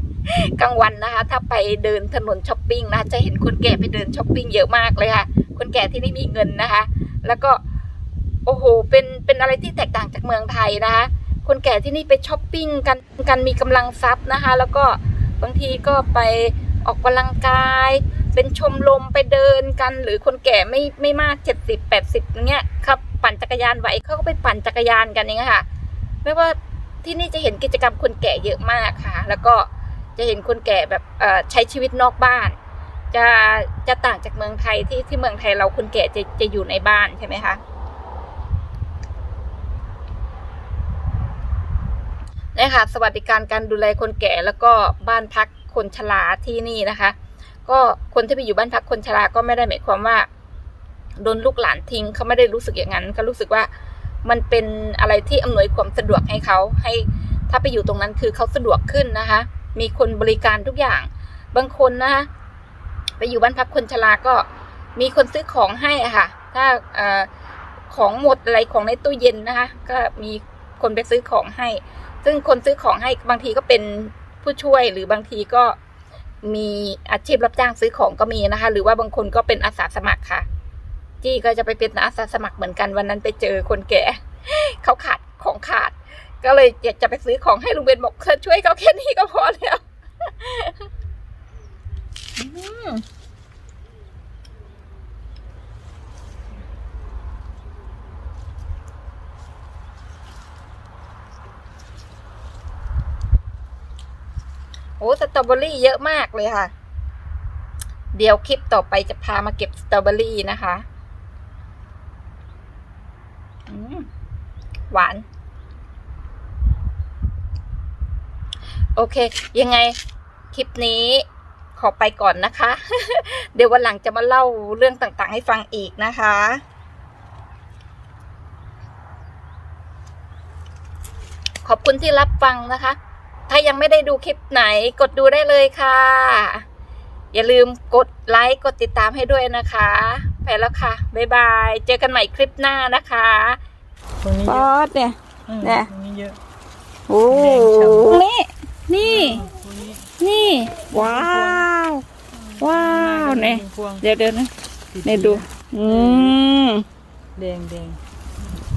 กลางวันนะคะ ถ้าไปเดินถนนช้อปปิ้งนะจะเห็นคนแก่ไปเดินช้อปปิ้งเยอะมากเลยค่ะ คนแก่ที่นี่มีเงินนะคะ แล้วก็ โอ้โหเป็นเป็นอะไรที่แตกต่างจากเมืองไทยนะคะ คนแก่ที่นี่ไปช้อปปิ้งกันกันมีกำลังทรัพย์นะคะ แล้วก็บางทีก็ไปออกกำลังกาย เป็นชมรมไปเดินกัน หรือคนแก่ไม่ไม่มากเจ็ดสิบแปดสิบเงี้ยครับปั่นจักรยานไหวเขาก็ไปปั่นจักรยานกันอย่างเงี้ยค่ะ ไม่ว่าที่นี่จะเห็นกิจกรรมคนแก่เยอะมากค่ะ แล้วก็จะเห็นคนแก่แบบใช้ชีวิตนอกบ้าน จะจะต่างจากเมืองไทยที่ที่เมืองไทยเราคนแก่จะจะอยู่ในบ้านใช่ไหมคะ เนี่ยค่ะสวัสดิการการดูแลคนแก่แล้วก็บ้านพักคนชราที่นี่นะคะ ก็คนที่ไปอยู่บ้านพักคนชราก็ไม่ได้หมายความว่าโดนลูกหลานทิ้งเขาไม่ได้รู้สึกอย่างนั้นก็รู้สึกว่ามันเป็นอะไรที่อำนวยความสะดวกให้เขาให้ถ้าไปอยู่ตรงนั้นคือเขาสะดวกขึ้นนะคะ มีคนบริการทุกอย่าง บางคนนะคะไปอยู่บ้านพักคนชราก็มีคนซื้อของให้อะค่ะ ถ้าอของหมดอะไรของในตู้เย็นนะคะ ก็มีคนไปซื้อของให้ ซึ่งคนซื้อของให้บางทีก็เป็นผู้ช่วยหรือบางทีก็มีอาชีพรับจ้างซื้อของก็มีนะคะ หรือว่าบางคนก็เป็นอาสาสมัครค่ะจี้ก็จะไปเป็นอาสาสมัครเหมือนกันวันนั้นไปเจอคนแก่เขาขาดของขาด ก็เลยอยากจะไปซื้อของให้ลุงเบนบอกเธอช่วยเขาแค่นี้ก็พอแล้วอืมโอ้ สตรอเบอรี่เยอะมากเลยค่ะ เดี๋ยวคลิปต่อไปจะพามาเก็บสตรอเบอรี่นะคะหวาน โอเค ยังไงคลิปนี้ขอไปก่อนนะคะ เดี๋ยววันหลังจะมาเล่าเรื่องต่างๆ ให้ฟังอีกนะคะ ขอบคุณที่รับฟังนะคะ ถ้ายังไม่ได้ดูคลิปไหนกดดูได้เลยค่ะ อย่าลืมกดไลค์กดติดตามให้ด้วยนะคะ ไปแล้วค่ะ บ๊ายบาย เจอกันใหม่คลิปหน้านะคะตรงนี้ป๊เยออะดเนี่ย อืมเนี่ย ตรงนี้เยอะ โอ้แดงฉ่ำนี่ นี่ ตรงนี้นี่ ว้าว ว้าวเนี่ยพวงเดี๋ยวเดี๋ยวนะติเนี่ยดู อืม แดงแดง